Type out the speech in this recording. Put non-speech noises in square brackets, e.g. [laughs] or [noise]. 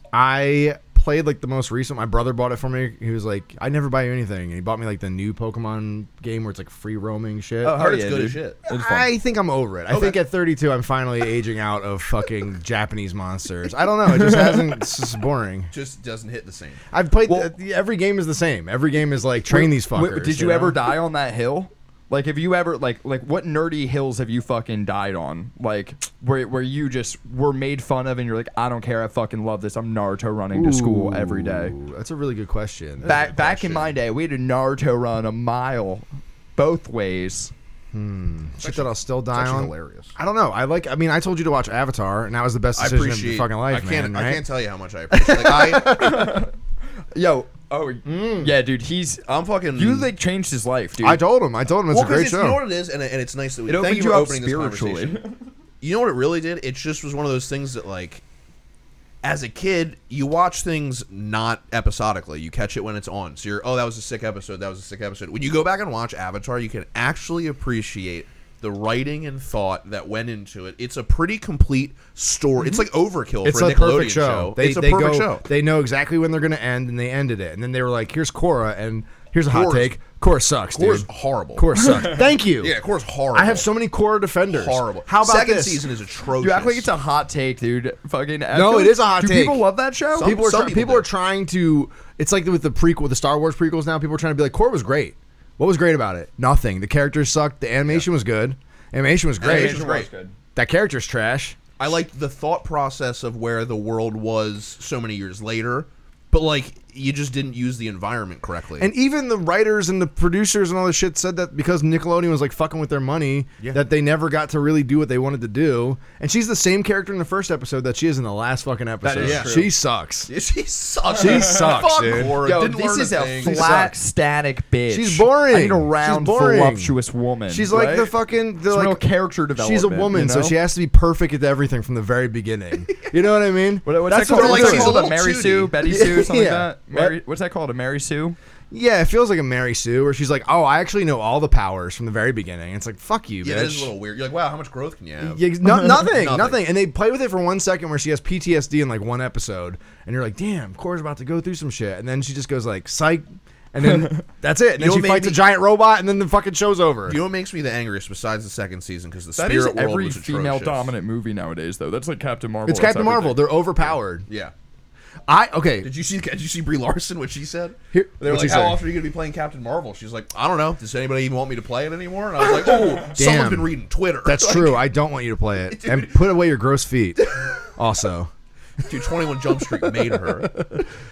I played like the most recent. My brother bought it for me. He was like, "I never buy you anything," and he bought me like the new Pokemon game where it's like free roaming shit. Oh, I heard hell it's yeah, good dude. as shit. It was fun. I think I'm over it. I Okay. think at 32, I'm [laughs] finally aging out of fucking Japanese monsters. I don't know. It just hasn't. [laughs] It's just boring. Just doesn't hit the same. I've played. uh, Well- the- every game is the same. Every game is like train these Wait, fuckers. did you, ever know? die on that hill? Like, have you ever like like what nerdy hills have you fucking died on? Like, where where you just were made fun of, and you're like, I don't care, I fucking love this. I'm Naruto running to school every day. Ooh, That's a really good question. Back back in my day, we had a Naruto run a mile, both ways. shit that I'll still die actually on. hilarious. I don't know. I like. I mean, I told you to watch Avatar, and that was the best I decision appreciate. of your fucking life, I can't. man. I right? can't tell you how much I appreciate. Like, [laughs] I, Yo, oh yeah, dude, he's I'm fucking. you like changed his life, dude. Mm. I told him. I told him it's well, a 'cause great it's, You know show. what it is, and, and it's nice that we. It thank opened you, you for up opening this spiritually. conversation. [laughs] you know what it really did? It just was one of those things that like as a kid, you watch things not episodically. You catch it when it's on. So you're, oh, that was a sick episode. That was a sick episode. When you go back and watch Avatar, you can actually appreciate the writing and thought that went into it. It's a pretty complete story. It's like Mm-hmm. overkill It's for a a Nickelodeon perfect show. They, it's a they perfect go, show. They know exactly when they're going to end, and they ended it. And then they were like, "Here's Cora," and here's a hot Korra's- take. Cora sucks, Korra's dude. horrible. Cora sucks. [laughs] Thank you. yeah, of course, horrible. I have so many Cora defenders. horrible. How about second this? season is atrocious. you act like it's a hot take, dude. Fucking No, it is a hot do take. People love that show. Some- people are try- people people do. are trying to. It's like with the prequel, the Star Wars prequels. Now people are trying to be like, Cora was great. What was great about it? Nothing. The characters sucked. The animation was good. Animation was great. Animation was great. That character's trash. I liked the thought process of where the world was so many years later, but like you just didn't use the environment correctly. And even the writers and the producers and all this shit said that because Nickelodeon was like fucking with their money, that they never got to really do what they wanted to do. And she's the same character in the first episode that she is in the last fucking episode. is Yeah. true. She sucks. [laughs] she sucks. She sucks, Fuck dude. Cora. Yo, Didn't this learn is a, a thing. flat, static bitch. She's boring. I need a round, She's boring. voluptuous woman. She's like right? the fucking. The It's like, real character development. She's a woman, you know? so she has to be perfect at everything from the very [laughs] beginning. you know what I mean? What, what's That's that what called? they're What's that doing. She's called? a A little Mary tootie. Sue, [laughs] Betty Sue, something Yeah. like that. Mary, what's that called? A Mary Sue? Yeah, it feels like a Mary Sue, where she's like, "Oh, I actually know all the powers from the very beginning." It's like, "Fuck you, Yeah, bitch." that is a little weird. You're like, wow, how much growth can you have? Yeah, [laughs] no, nothing, [laughs] Nothing. nothing, And they play with it for one second where she has PTSD in like one episode, and you're like, "Damn, Cora's about to go through some shit," and then she just goes like, "Psych," and [laughs] then that's it. And You know then she what made fights a me- giant robot, and then the fucking show's over. You know what makes me the angriest besides the second season because the That spirit is world every was female atrocious. dominant movie nowadays, though. That's like Captain Marvel. it's Captain everything. Marvel. They're overpowered. Yeah. I okay. Did you see? Did you see Brie Larson? What she said? Here- they were what'd she like, "How say? often are you going to be playing Captain Marvel?" She's like, "I don't know. Does anybody even want me to play it anymore?" And I was like, "Oh, someone's Damn. been reading Twitter." [laughs] That's [laughs] Like, true. I don't want you to play it, and put away your gross [laughs] feet. Also, Dude, Twenty One Jump Street made her.